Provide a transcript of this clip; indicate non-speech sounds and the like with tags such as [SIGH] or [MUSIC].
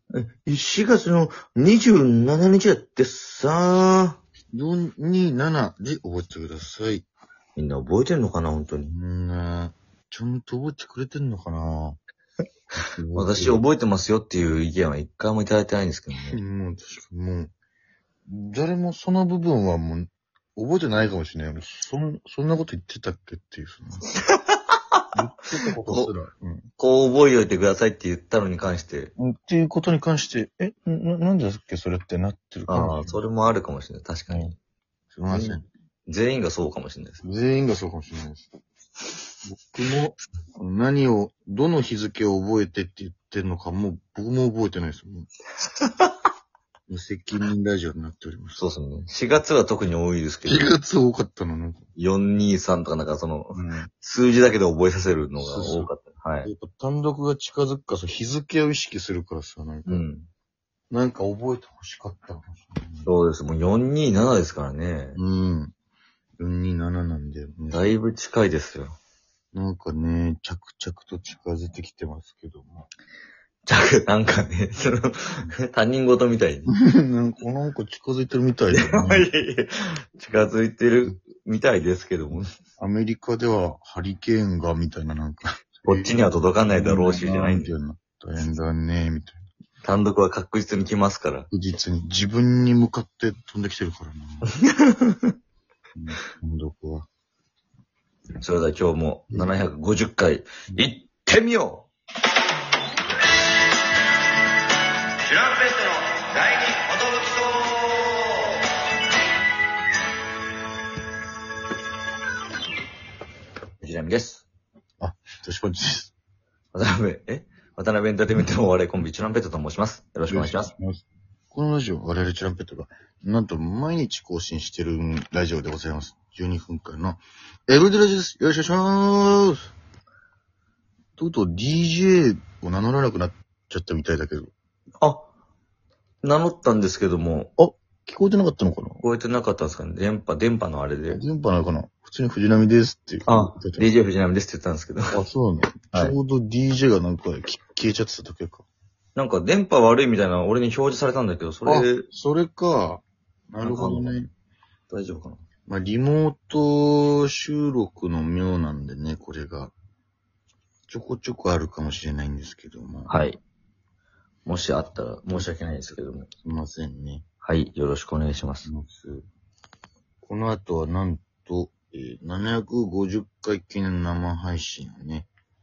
4月の27日だってさ427で覚えてください。みんな覚えてんのかな、本当うに。んね。ちゃんと覚えてくれてんのかな [LAUGHS] 私覚えてますよっていう意見は一回もいただいてないんですけどえてね。もう、確かにもう、誰もその部分はもう、覚えてないかもしれない。そん、そんなこと言ってたっけっていう、そ [LAUGHS] の。言ってたことすら。うんこう覚えておいてくださいって言ったのに関して。うんっていうことに関して、え、な、なんだっけそれってなってるかああも、しそれもあるかもしれない。確かに。れない。すいま全員がそうかもしれないです。せん。全員がそうかもしれないです。僕も、あの何を、どの日付を覚えてって言ってるのかも、僕も覚えてないです [LAUGHS] もん。無責任ラジオになっております。そうですね。4月は特に多いですけど、 4月多かったのなんか。 423とかなんかその、うん。や数字だけで覚えさせるのが多かった。はっい。ぱ単独が近づくから、そう日付を意識するからさ、なんか、うん。なんか覚えてほしかったのかもしれない。そうです。もう427ですからね。うん。427なんだよね。だいぶ近いですよ。 [LAUGHS] なんかね、着々と近づいてきてますけど [LAUGHS] も。じゃあ、なんかね、その、他人事みたいに。なんか、なんか近づいてるみたいだいやね。いやいや近づいてるみたいですけども、アメリカではハリケーンが、みたいななんか。こっちには届かないだろうし、じゃないんみでた。いな。大変だね、みたいな。確単独は確実に来ますから。実に自分に向かって飛んできてるからな。うん単独は。それでは今日も750回、行ってみようチュランペットの第二き藤波です。確かにです。渡辺、え渡辺エンターテインメントのお笑いコンビ、チュランペットと申します。よろしくお願いします。お願いします。このラジオ、我々チュランペットが、なんと毎日更新してるラジオでございます。12分間の、エブリデイラジオです。よろしくお願いします。とうとう DJ を名乗らなくなっちゃったみたいだけど、あ、名乗ったんですけども、聞こえてなかったのか聞こえてなかったんですかね電波、電波のあれなで。電波なのかな普通に藤波ですって。あ、出て DJ 藤波ですって言ったんですけど。 [LAUGHS] るあ、そうなの、はいちょうど DJ がなんかき消えちゃってただけか。なんか電波悪いみたいなの俺に表示されたんだけど、そあれ、、それか。なるほどね。大丈夫かなまあ、リモート収録の妙なんでね、これが。ちょこちょこあるかもしれないんですけども。い。はい。もしあったら申し訳ないですけども。すいませんね。はい、よろしくお願いします。この後はなんと、えー750回記念生配信をね、